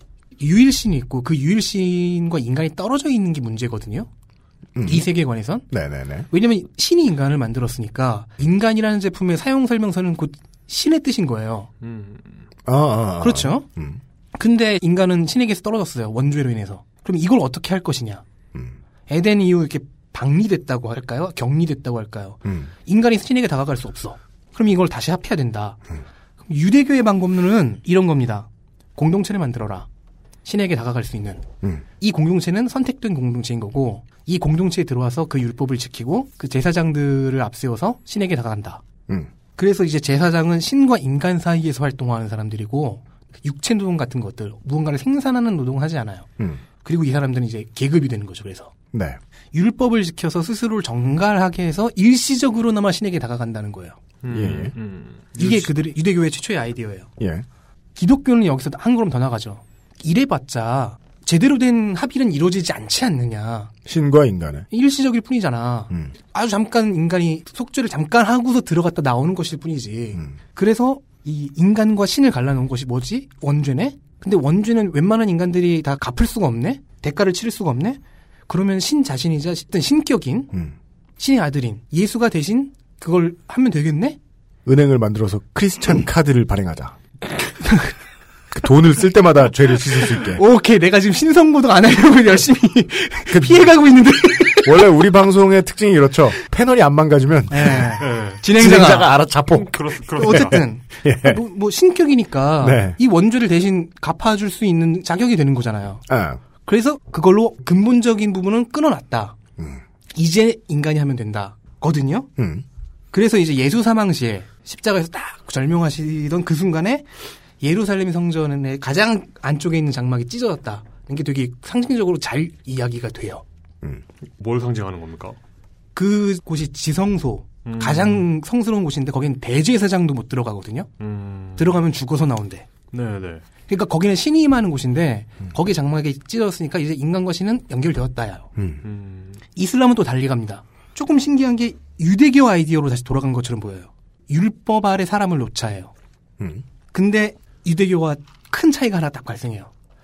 유일신이 있고 그 유일신과 인간이 떨어져 있는 게 문제거든요. 이 세계관에선. 네네네. 왜냐면 신이 인간을 만들었으니까 인간이라는 제품의 사용 설명서는 곧 신의 뜻인 거예요. 아, 아, 아. 그렇죠. 음. 근데 인간은 신에게서 떨어졌어요. 원죄로 인해서. 그럼 이걸 어떻게 할 것이냐? 음. 에덴 이후 이렇게 박리됐다고 할까요? 격리됐다고 할까요? 음. 인간이 신에게 다가갈 수 없어. 그럼 이걸 다시 합해야 된다. 그럼 유대교의 방법론은 이런 겁니다. 공동체를 만들어라. 신에게 다가갈 수 있는. 음. 이 공동체는 선택된 공동체인 거고 이 공동체에 들어와서 그 율법을 지키고 그 제사장들을 앞세워서 신에게 다가간다. 음. 그래서 이제 제사장은 신과 인간 사이에서 활동하는 사람들이고 육체 노동 같은 것들 무언가를 생산하는 노동을 하지 않아요. 음. 그리고 이 사람들은 이제 계급이 되는 거죠. 그래서 네. 율법을 지켜서 스스로를 정갈하게 해서 일시적으로나마 신에게 다가간다는 거예요. 음. 음. 예. 이게 그들의 유대교의 최초의 아이디어예요. 예. 기독교는 여기서 한 걸음 더 나가죠. 이래봤자 제대로 된 합의는 이루어지지 않지 않느냐. 신과 인간의. 일시적일 뿐이잖아. 음. 아주 잠깐 인간이 속죄를 잠깐 하고서 들어갔다 나오는 것일 뿐이지. 음. 그래서 이 인간과 신을 갈라놓은 것이 뭐지? 원죄네? 근데 원죄는 웬만한 인간들이 다 갚을 수가 없네? 대가를 치를 수가 없네? 그러면 신 자신이자 어떤 신격인 음. 신의 아들인 예수가 대신 그걸 하면 되겠네? 은행을 만들어서 크리스찬 카드를 발행하자. 그 돈을 쓸 때마다 죄를 씻을 수 있게. 오케이, 내가 지금 신성고도 안 하려고 열심히 그- 피해가고 있는데. 원래 우리 방송의 특징이 이렇죠. 패널이 안 망가지면 예. 진행자가 음, 알아차포. 어쨌든 예. 뭐, 뭐 신격이니까 네. 이 뭐- 원죄를 대신 갚아줄 수 있는 자격이 되는 거잖아요. 아, 그래서 그걸로 근본적인 부분은 끊어놨다. 이제 인간이 하면 된다거든요. 음. 그래서 이제 예수 사망 시에 십자가에서 딱 절명하시던 그 순간에 예루살렘 성전의 가장 안쪽에 있는 장막이 찢어졌다. 이게 되게 상징적으로 잘 이야기가 돼요. 뭘 상징하는 겁니까? 그 곳이 지성소, 가장 성스러운 곳인데 거긴 대제사장도 못 들어가거든요. 들어가면 죽어서 나온대. 네네. 그러니까 거기는 신이 임하는 곳인데 거기 장막이 찢어졌으니까 이제 인간과 신은 연결되었다요. 이슬람은 또 달리 갑니다. 조금 신기한 게 유대교 아이디어로 다시 돌아간 것처럼 보여요. 율법 아래 사람을 놓자예요. 음. 근데 유대교와 큰 차이가 하나 딱 발생해요.